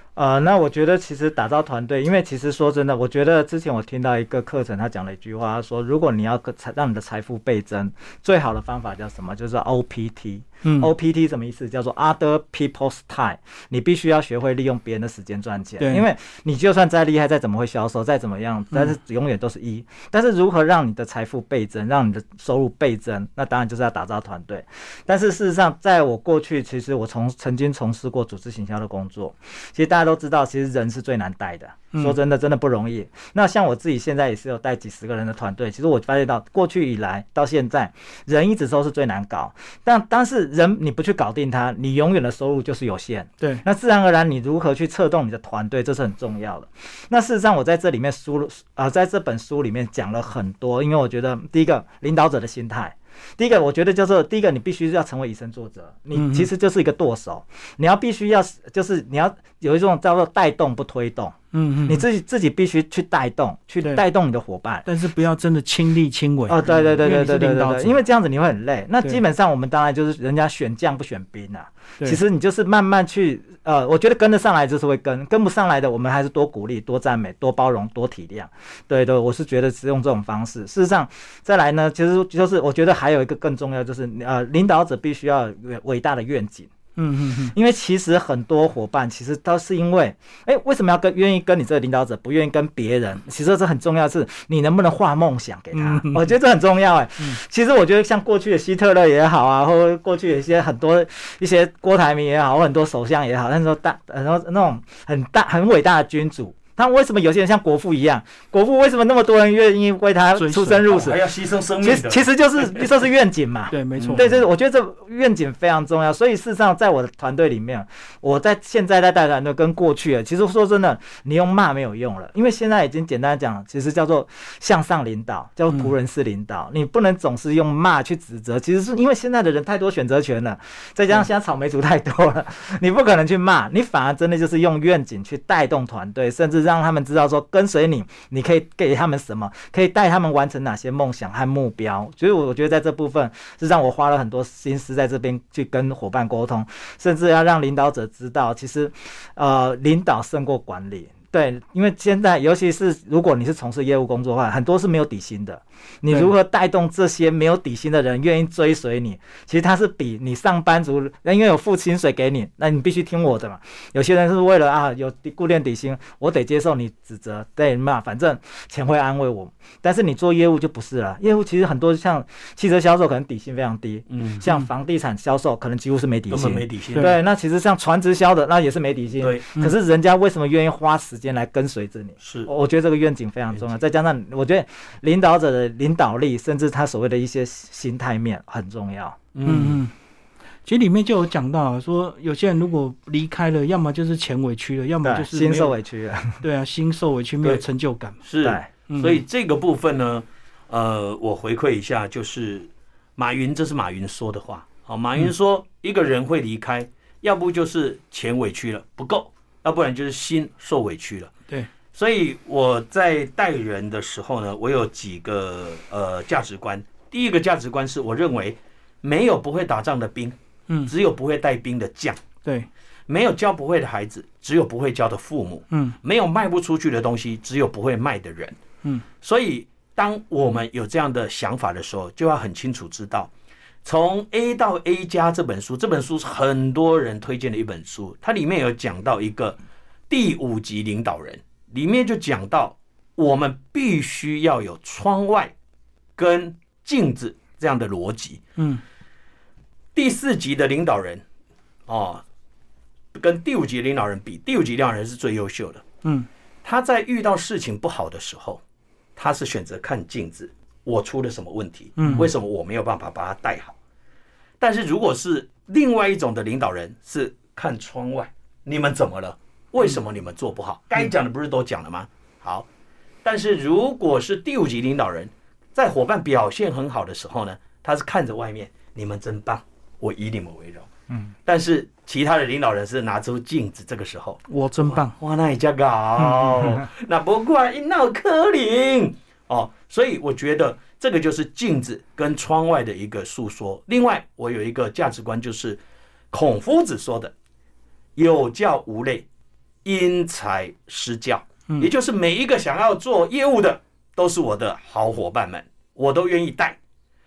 呃，那我觉得其实打造团队，因为其实说真的，我觉得之前我听到一个课程，他讲了一句话，他说如果你要个财让你的财富倍增，最好的方法叫什么？就是 OPT。嗯 OPT 什么意思？叫做 Other People's Time。你必须要学会利用别人的时间赚钱，对因为你就算再厉害，再怎么会销售，再怎么样，但是永远都是一。但是如何让你的财富倍增，让你的收入倍增，那当然就是要打造团队。但是事实上，在我过去，其实我从曾经从事过组织行销的工作。其实大家都知道，其实人是最难带的。嗯说真的，真的不容易。那像我自己现在也是有带几十个人的团队，其实我发现到过去以来到现在，人一直都是最难搞。但但是人你不去搞定他，你永远的收入就是有限。对，嗯那自然而然，你如何去策动你的团队，这是很重要的。那事实上，我在这里面书啊、在这本书里面讲了很多，因为我觉得第一个领导者的心态，第一个我觉得叫做第一个，你必须要成为以身作则，嗯你哼其实就是一个舵手，你要必须要就是你要有一种叫做带动不推动，嗯嗯，你自己自己必须去带动，去对带动你的伙伴。但是不要真的亲力亲为。哦，对对对因为对你是对对领导对者对，因为这样子你会很累。那对基本上我们当然就是人家选将不选兵啊，对其实你就是慢慢去，呃，我觉得跟得上来就是会跟，跟不上来的我们还是多鼓励、多赞美、多包容、多体谅。对对，我是觉得是用这种方式。事实上，再来呢，其实就是我觉得还有一个更重要，就是呃，领导者必须要有伟大的愿景。嗯嗯嗯，因为其实很多伙伴其实都是因为，哎，为什么要跟愿意跟你这个领导者，不愿意跟别人？其实这很重要，是你能不能画梦想给他？嗯我觉得这很重要哎、嗯其实我觉得像过去的希特勒也好啊，或者过去有一些很多一些郭台铭也好，或很多首相也好，那时候大，然后那种很大很伟大的君主。他为什么有些人像国父一样？国父为什么那么多人愿意为他追随哦出生入死还？要牺牲生其命实的，其实就是这是愿景嘛。对，没嗯错。对，这是我觉得这愿景非常重要。所以事实上，在我的团队里面，我在现在在带团队跟过去，其实说真的，你用骂没有用了，因为现在已经简单讲，其实叫做向上领导，叫做仆人式领导。你不能总是用骂去指责，其实是因为现在的人太多选择权了，再加上现在草莓族太多了，你不可能去骂，你反而真的就是用愿景去带动团队，甚至让他们知道说跟随你，你可以给他们什么，可以带他们完成哪些梦想和目标。所以我觉得在这部分是让我花了很多心思在这边去跟伙伴沟通，甚至要让领导者知道，其实，呃，领导胜过管理。对，因为现在尤其是如果你是从事业务工作的话，很多是没有底薪的。你对如何带动这些没有底薪的人愿意追随你？其实他是比你上班族，那因为有付薪水给你，那你必须听我的嘛。有些人是为了啊有固定底薪，我得接受你指责，对嘛？反正钱会安慰我。但是你做业务就不是了，业务其实很多像汽车销售可能底薪非常低，嗯，像房地产销售可能几乎是没底根本薪，没底薪。对，那其实像传直销的，那也是没底薪。对，嗯可是人家为什么愿意花时间来跟随着你？是我我觉得这个愿景非常重嗯要，再加上我觉得领导者的领导力，甚至他所谓的一些心态面很重要。嗯，嗯，其实里面就有讲到啊说，有些人如果离开了，要么就是钱委屈了，要么对，就是心没受有委屈了。对啊，心受委屈，没有对成就感嘛。是对，嗯所以这个部分呢，呃，我回馈一下，就是马云，这是马云说的话。好，马云说，一个人会离开，要不就是钱委屈了不够，要不然就是心受委屈了。对，所以我在带人的时候呢，我有几个呃价值观。第一个价值观是我认为没有不会打仗的兵，嗯只有不会带兵的将；对，没有教不会的孩子，只有不会教的父母。嗯没有卖不出去的东西，只有不会卖的人。嗯，所以当我们有这样的想法的时候，就要很清楚知道，从 A 到 A 加这本书，这本书是很多人推荐的一本书，它里面有讲到一个第五级领导人，里面就讲到我们必须要有窗外跟镜子这样的逻辑。嗯第四级的领导人，哦，跟第五级领导人比，第五级领导人是最优秀的。嗯他在遇到事情不好的时候，他是选择看镜子，我出了什么问题？嗯为什么我没有办法把它带好？但是如果是另外一种的领导人，是看窗外，你们怎么了？为什么你们做不好？该讲的不是都讲了吗？好，但是如果是第五级领导人，在伙伴表现很好的时候呢，他是看着外面，你们真棒，我以你们为荣。嗯，但是其他的领导人是拿出镜子，这个时候我真棒。哇，那也叫搞，哦那不怪一闹柯林哦。所以我觉得这个就是镜子跟窗外的一个诉说。另外，我有一个价值观，就是孔夫子说的“有教无类，因材施教”，也就是每一个想要做业务的都是我的好伙伴们，我都愿意带。